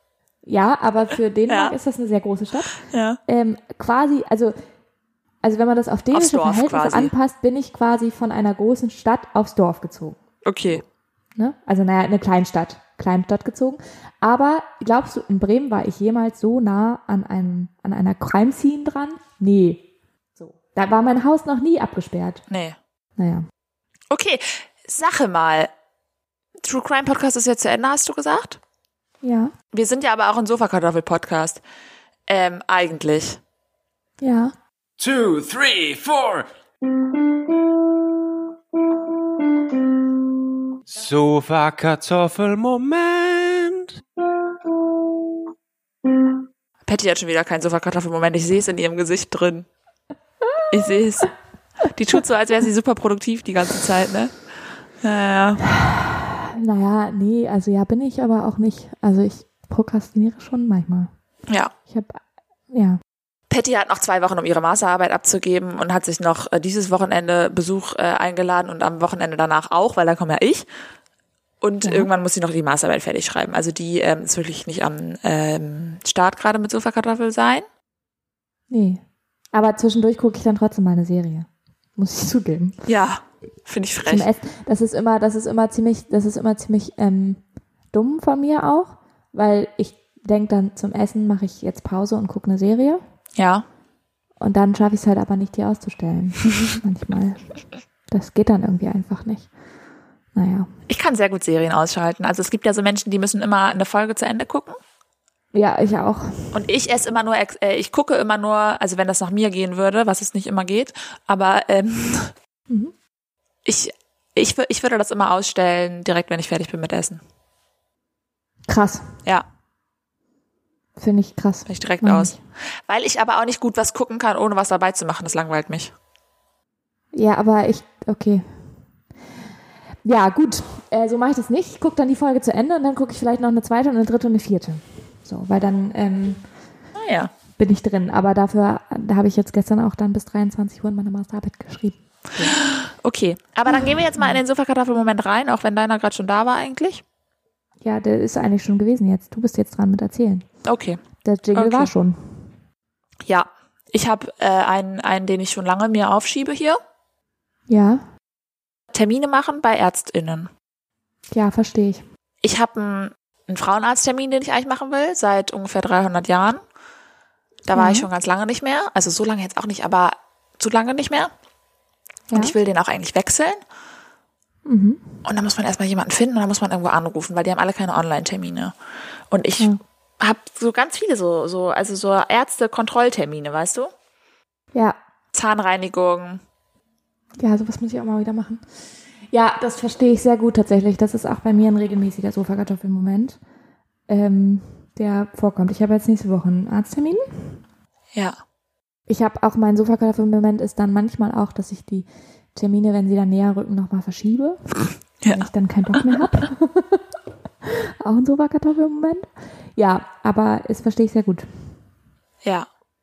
Ja, aber für Dänemark Hm? Ja. ist das eine sehr große Stadt. Ja. ähm, quasi, also, also wenn man das auf dänische Dorf Verhältnisse quasi. anpasst, bin ich quasi von einer großen Stadt aufs Dorf gezogen. Okay. Ne? Also naja, eine Kleinstadt. Kleinstadt gezogen. Aber glaubst du, in Bremen war ich jemals so nah an, einem, an einer Crime Scene dran? Nee. So. Da war mein Haus noch nie abgesperrt. Nee. Naja. Okay, Sache mal. True Crime Podcast ist jetzt zu Ende, hast du gesagt? Ja. Wir sind ja aber auch ein Sofakartoffel-Podcast. Ähm, eigentlich. Ja. two, three, four. Sofa Kartoffelmoment. Patty hat schon wieder keinen Sofakartoffel-Moment. Ich sehe es in ihrem Gesicht drin. Ich sehe es. Die tut so, als wäre sie super produktiv die ganze Zeit, ne? Naja. Naja, nee, also ja, bin ich aber auch nicht. Also ich prokrastiniere schon manchmal. Ja. Ich habe, ja. Patty hat noch zwei Wochen, um ihre Masterarbeit abzugeben und hat sich noch äh, dieses Wochenende Besuch äh, eingeladen und am Wochenende danach auch, weil da komme ja ich. Und irgendwann muss sie noch die Masterarbeit fertig schreiben. Also die ähm, ist wirklich nicht am ähm, Start gerade mit Sofakartoffel sein. Nee. Aber zwischendurch gucke ich dann trotzdem meine Serie. Muss ich zugeben. Ja, finde ich Zum frech. Essen. Das ist immer, das ist immer ziemlich, das ist immer ziemlich ähm, dumm von mir auch, weil ich denke dann, zum Essen mache ich jetzt Pause und gucke eine Serie. Ja. Und dann schaffe ich es halt aber nicht, die auszustellen. Manchmal. Das geht dann irgendwie einfach nicht. Naja. Ich kann sehr gut Serien ausschalten. Also es gibt ja so Menschen, die müssen immer eine Folge zu Ende gucken. Ja, ich auch. Und ich esse immer nur, ex- äh, ich gucke immer nur, also wenn das nach mir gehen würde, was es nicht immer geht, aber ähm, Mhm. ich, ich, wür- ich würde das immer ausstellen, direkt wenn ich fertig bin mit Essen. Krass. Ja, Finde ich krass. bin ich direkt Mach aus. Weil ich aber auch nicht gut was gucken kann, ohne was dabei zu machen. Das langweilt mich. Ja, aber ich, okay. Ja, gut. Äh, so mache ich das nicht. Ich gucke dann die Folge zu Ende und dann gucke ich vielleicht noch eine zweite und eine dritte und eine vierte. So, weil dann ähm, Naja. bin ich drin. Aber dafür da habe ich jetzt gestern auch dann bis 23 Uhr in meine Masterarbeit geschrieben. Okay. Aber dann gehen wir jetzt mal in den Sofakartoffel-Moment rein, auch wenn deiner gerade schon da war eigentlich. Ja, der ist eigentlich schon gewesen jetzt. Du bist jetzt dran mit erzählen. Okay. Der Jingle Okay. war schon. Ja. Ich habe äh, einen, einen, den ich schon lange mir aufschiebe hier. Ja, Termine machen bei ÄrztInnen. ja, verstehe ich. Ich habe einen, einen Frauenarzttermin, den ich eigentlich machen will, seit ungefähr 300 Jahren. Da war Ja. ich schon ganz lange nicht mehr. Also so lange jetzt auch nicht, aber zu lange nicht mehr. Ja. Und ich will den auch eigentlich wechseln. Mhm. Und dann muss man erstmal jemanden finden und dann muss man irgendwo anrufen, weil die haben alle keine Online-Termine. Und ich Ja. hab habe so ganz viele so, so, also so Ärzte-Kontrolltermine, weißt du? Ja, Zahnreinigung. ja, sowas muss ich auch mal wieder machen. Ja, das verstehe ich sehr gut tatsächlich. Das ist auch bei mir ein regelmäßiger Sofakartoffelmoment, ähm, der vorkommt. Ich habe jetzt nächste Woche einen Arzttermin. Ja. Ich habe auch meinen Sofakartoffelmoment ist dann manchmal auch, dass ich die Termine, wenn sie dann näher rücken, nochmal verschiebe. Ja. wenn ich dann keinen Bock mehr habe. auch ein Sofakartoffel im Moment. Ja, aber es verstehe ich sehr gut. Ja.